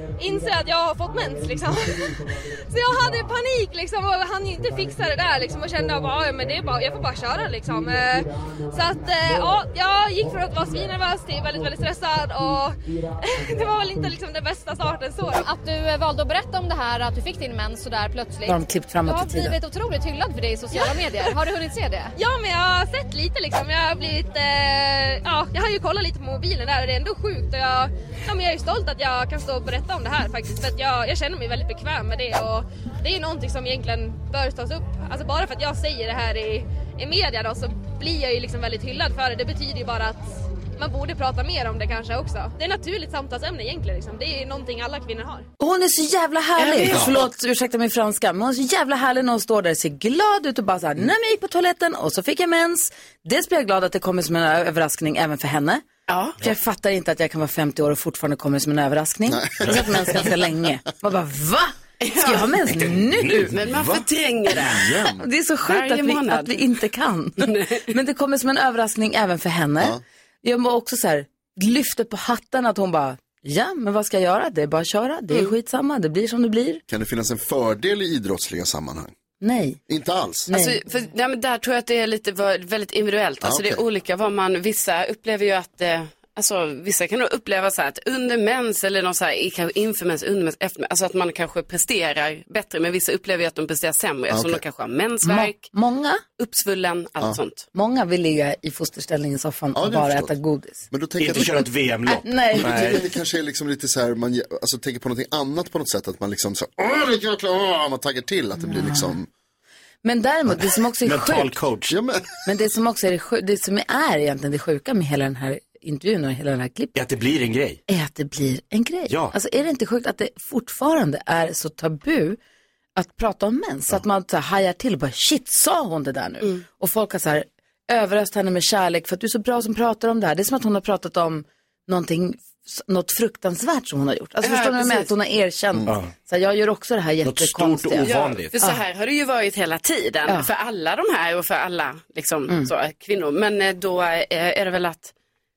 inser jag att jag har fått mens liksom. Så jag hade panik liksom och han inte fixa det där liksom och kände att bara, "Ja, men det är bara, jag får bara köra liksom. Eh, Så att eh, ja, jag gick från att vara svinnervös till väldigt, väldigt stressad och det var väl inte liksom den bästa starten så. Att du eh, valde att berätta om det här, att du fick din mens sådär plötsligt. Då har de klippt Du framåt har i tiden. blivit otroligt hyllad för det i sociala medier. Har du hunnit se det? Ja, men jag har sett lite liksom. Jag har blivit, eh, ja, jag har ju kollat lite på mobilen där och det är ändå sjukt och jag, ja, men jag är ju stolt att jag kan stå och berätta om det här faktiskt för att jag, jag känner mig väldigt bekväm med det och det är ju någonting som egentligen bör tas upp. Alltså bara för att jag säger det här i, i media då så blir jag ju liksom väldigt hyllad för det. Det betyder ju bara att man borde prata mer om det kanske också. Det är ett naturligt samtalsämne egentligen liksom. Det är ju någonting alla kvinnor har. Och Hon är så jävla härlig. Förlåt, ursäkta min franska. Men hon är så jävla härlig när hon står där, ser glad ut och bara så Mm. här, nej men jag gick på toaletten och så fick jag mens. Dels blir jag glad att det kommer som en ö- överraskning även för henne. Ja. För jag fattar inte att jag kan vara 50 år och fortfarande kommer som en överraskning. Jag har haft mens ganska länge. Man bara, va? Ska jag ha mens nu? Men man förtränger det. Igen. Det är så sjukt Varje att vi, månad. att vi inte kan. Men det kommer som en överraskning även för henne. Jag var också så här, lyfte på hatten att hon bara, ja men vad ska jag göra? Det är bara att köra, det är Mm. skitsamma, det blir som det blir. Kan det finnas en fördel i idrottsliga sammanhang? Nej. Inte alls. Nej. Alltså, för, nej, men där tror jag att det är lite vad- väldigt individuellt. Alltså, Det är okej. olika vad man, vissa upplever ju att, eh, alltså, vissa kan nog uppleva så här att under mens eller någon så här, i- kanske inför mens, under mens, efter mens, alltså att man kanske presterar bättre. Men vissa upplever ju att de presterar sämre eftersom okej. de kanske har mensvärk, Många, uppsvullen, allt sånt. många vill ligga i fosterställning i soffan Ja, och det har bara jag äta förstått. godis. Alltså, Men då tänker jag Inte att- köra ett VM-lopp. Nej. Men det, det kanske är liksom lite så här, man ge- alltså, tänker på någonting annat på något sätt. Att man liksom så här, åh, det är jäkla, åh", man taggar till. Att det blir liksom, Men däremot, det som också är Mental sjukt, coach. ja men, men det som också är, det sju- det som är egentligen det sjuka med hela den här intervjun och hela den här klippet, Att det blir en grej. är att det blir en grej. Ja. Alltså är det inte sjukt att det fortfarande är så tabu att prata om mens? Så att man så här, hajar till och bara shit, sa hon det där nu? Mm. Och folk har så här överöst henne med kärlek för att du är så bra som pratar om det här. Det är som att hon har pratat om någonting, s- något fruktansvärt som hon har gjort. Alltså Ja, förstår ni vad jag menar? precis. Att hon har erkänt. Så här, jag gör också det Ah. här Mm. Något stort och jättekonstiga. ovanligt. För så här har det ju varit hela tiden för Mm. alla de här och för alla liksom, så, kvinnor. Men eh, då eh, är eh, det väl att